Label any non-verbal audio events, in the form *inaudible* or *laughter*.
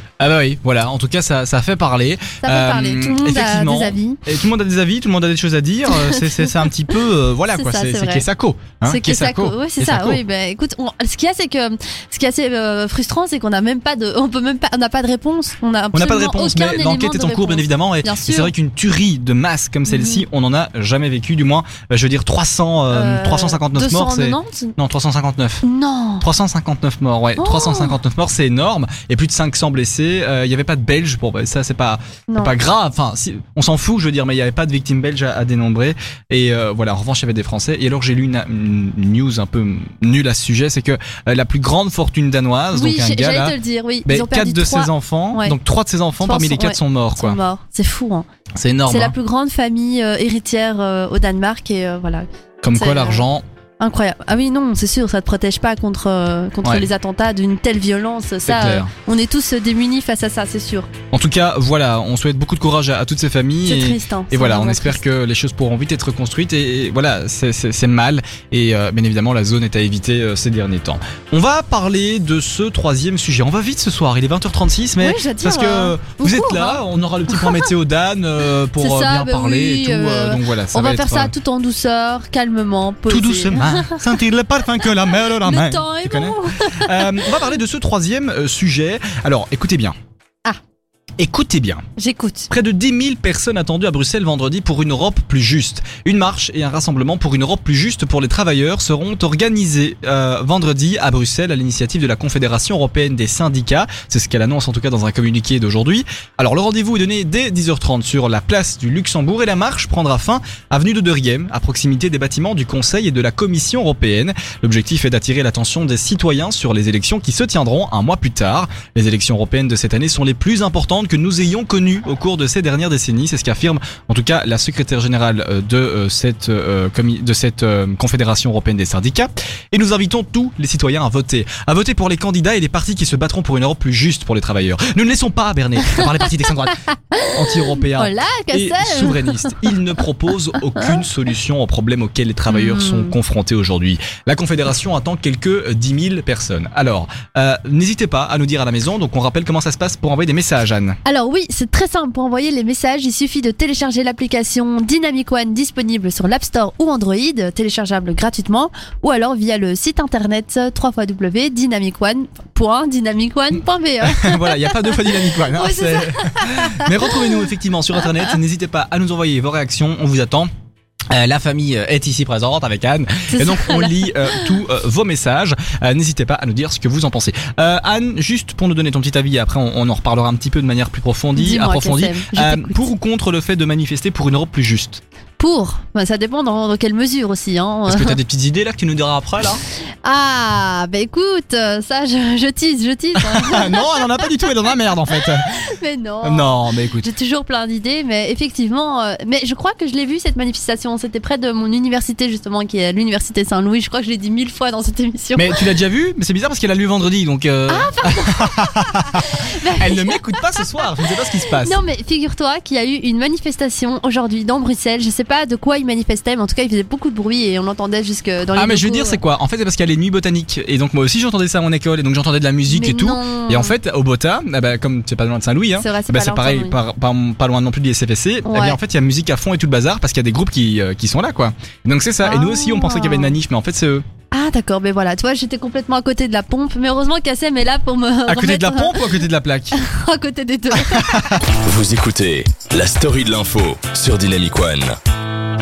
Ah, bah oui, voilà. En tout cas, ça, ça fait parler. Ça fait Euh, parler, tout le monde a effectivement. des avis. Et tout le monde a des avis, tout le monde a des choses à dire. Euh, C'est c'est- c'est un petit peu. euh, voilà, *laughs* C'est quoi. ça, C'est c'est c'est vrai. Kessako. hein, c'est que ça, co- ouais, c'est ça. Kessako. Oui, bah, écoute, on- ce qu'il y a, c'est que ce qui est assez euh, frustrant, c'est qu'on n'a même pas de, on peut même pas, on n'a pas de réponse. On n'a On n'a pas de absolument réponse, aucun mais élément l'enquête de est en cours, bien réponse. évidemment. Et Bien et sûr. Mhm. c'est vrai qu'une tuerie de masse comme celle-ci, on n'en a jamais vécu. Du moins, euh, je veux dire, 300, euh, Euh, 359 morts, c'est. 290? Non, 359. Non. 359 morts, ouais. Oh 359 morts, c'est énorme. Et plus de 500 blessés. Euh, Il y n'y avait pas de Belges. Bon, bah, ça, c'est pas, c'est Non. pas grave. Enfin, si- on s'en fout, je veux dire, mais il n'y avait pas de victimes belges à, à dénombrer. Et euh, voilà, en revanche, il y avait des Français. Et alors, j'ai lu une, une news un peu nulle à ce sujet. C'est que euh, la plus grande fortune danoise, Oui, donc un j'ai- gars j'allais te là. le dire, oui. ben, ils ont quatre perdu de trois ses enfants, ouais. donc trois de ses enfants Trois parmi les sont- quatre ouais. sont morts, sont quoi. morts. C'est fou, hein. C'est énorme. C'est la hein. plus grande famille euh, héritière euh, au Danemark et euh, voilà. Comme quoi, c'est- l'argent. Incroyable. Ah oui, non, c'est sûr, ça te protège pas contre, euh, contre Ouais. les attentats d'une telle violence. C'est Ça, clair. euh, on est tous euh, démunis face à ça, c'est sûr. En tout cas, voilà, on souhaite beaucoup de courage à, à toutes ces familles. C'est et- triste, hein. Et C'est voilà, on vraiment espère triste. que les choses pourront vite être reconstruites et, et voilà, c'est- c'est c'est mal et euh, bien évidemment la zone est à éviter euh, ces derniers temps. On va parler de ce troisième sujet. On va vite ce soir, il est 20h36 mais Oui, je veux dire, parce que euh, on vous êtes court, là, on aura le petit *laughs* point météo d'Anne euh, pour C'est euh, ça, bien bah parler oui, et tout. euh, euh, donc voilà, ça on va, va faire être, ça euh, tout en douceur, calmement, posé. tout *laughs* doucement. Sentir le parfum que la mer leur Le amène. temps est *laughs* Tu connais bon. Euh, on va parler de ce troisième euh, sujet. Alors, écoutez bien. Ah. Écoutez bien. J'écoute. Près de 10 000 personnes attendues à Bruxelles vendredi pour une Europe plus juste. Une marche et un rassemblement pour une Europe plus juste pour les travailleurs seront organisés euh, vendredi à Bruxelles à l'initiative de la Confédération européenne des syndicats. C'est ce qu'elle annonce en tout cas dans un communiqué d'aujourd'hui. Alors le rendez-vous est donné dès 10h30 sur la place du Luxembourg et la marche prendra fin avenue de Deriem, à proximité des bâtiments du Conseil et de la Commission européenne. L'objectif est d'attirer l'attention des citoyens sur les élections qui se tiendront un mois plus tard. Les élections européennes de cette année sont les plus importantes que nous ayons connues au cours de ces dernières décennies. C'est ce qu'affirme en tout cas la secrétaire générale euh, de euh, cette, euh, commi- de cette euh, Confédération européenne des syndicats. Et nous invitons tous les citoyens à voter. À voter pour les candidats et les partis qui se battront pour une Europe plus juste pour les travailleurs. Nous ne laissons pas berner par les partis d'extrême droite anti-européens Voilà, et Kassem souverainiste. Il ne propose *laughs* aucune solution aux problèmes auxquels les travailleurs Hmm. sont confrontés aujourd'hui. La Confédération attend quelques 10 000 personnes. Alors, euh, n'hésitez pas à nous dire à la maison. Donc, on rappelle comment ça se passe pour envoyer des messages, Anne. *laughs* Alors oui, c'est très simple pour envoyer les messages. Il suffit de télécharger l'application Dynamic One disponible sur l'App Store ou Android, téléchargeable gratuitement, ou alors via le site internet www.dynamicone.dynamicone.be. voilà, il n'y a pas deux fois dynamique, quoi. Oui, c'est *laughs* Mais retrouvez-nous effectivement sur Internet. N'hésitez pas à nous envoyer vos réactions. On vous attend. Euh, la famille est ici présente avec Anne. *laughs* C'est Et donc ça. on lit euh, tous euh, vos messages. Euh, N'hésitez pas à nous dire ce que vous en pensez. Euh, Anne, juste pour nous donner ton petit avis, et après on, on en reparlera un petit peu de manière plus approfondie. Dis-moi, approfondie. Euh, KSM, je t'écoute. pour ou contre le fait de manifester pour une Europe plus juste Pour, ben, ça dépend dans, dans quelle mesure aussi. *laughs* Hein. Est-ce que t'as des petites idées là que tu nous diras après *laughs* là Ah, bah écoute, euh, ça je, je tease, je *laughs* tease. hein. Ah, Non, elle en a pas du tout, elle est dans la merde en fait. mais non. Non, mais écoute. J'ai toujours plein d'idées, mais effectivement, euh, mais je crois que je l'ai vu cette manifestation. C'était près de mon université justement, qui est l'université Saint-Louis. Je crois que je l'ai dit mille fois dans cette émission. Mais tu l'as déjà vu Mais c'est bizarre parce qu'elle a lu vendredi donc. euh, Ah, *laughs* elle ne m'écoute pas ce soir, je ne sais pas ce qui se passe. Non mais figure-toi qu'il y a eu une manifestation aujourd'hui dans Bruxelles. Je sais pas de quoi ils manifestaient, mais en tout cas ils faisaient beaucoup de bruit et on l'entendait jusque dans les. Ah mais je veux locaux. dire c'est quoi En fait c'est parce qu'il y a les nuits botaniques et donc moi aussi j'entendais ça à mon école et donc j'entendais de la musique Mais et tout. non. Et en fait, au Bota, ah bah, comme c'est pas loin de Saint-Louis, hein, Mm. C'est vrai, c'est bah, pas c'est loin de pareil, Saint-Louis. par- par- pas loin non plus du SFSC. Ouais. Eh bien, en fait, il y a musique à fond et tout le bazar parce qu'il y a des groupes qui, euh, qui sont là, quoi. Et donc c'est ça. Et nous aussi, on pensait qu'il y avait une manif, mais en fait, c'est eux. Ah d'accord, mais voilà, tu vois, j'étais complètement à côté de la pompe, mais heureusement Kassem est là pour me À côté de la Ah, remettre pompe ou à côté de la plaque *laughs* à côté des deux. Vous écoutez la story de l'info sur Dynamic One.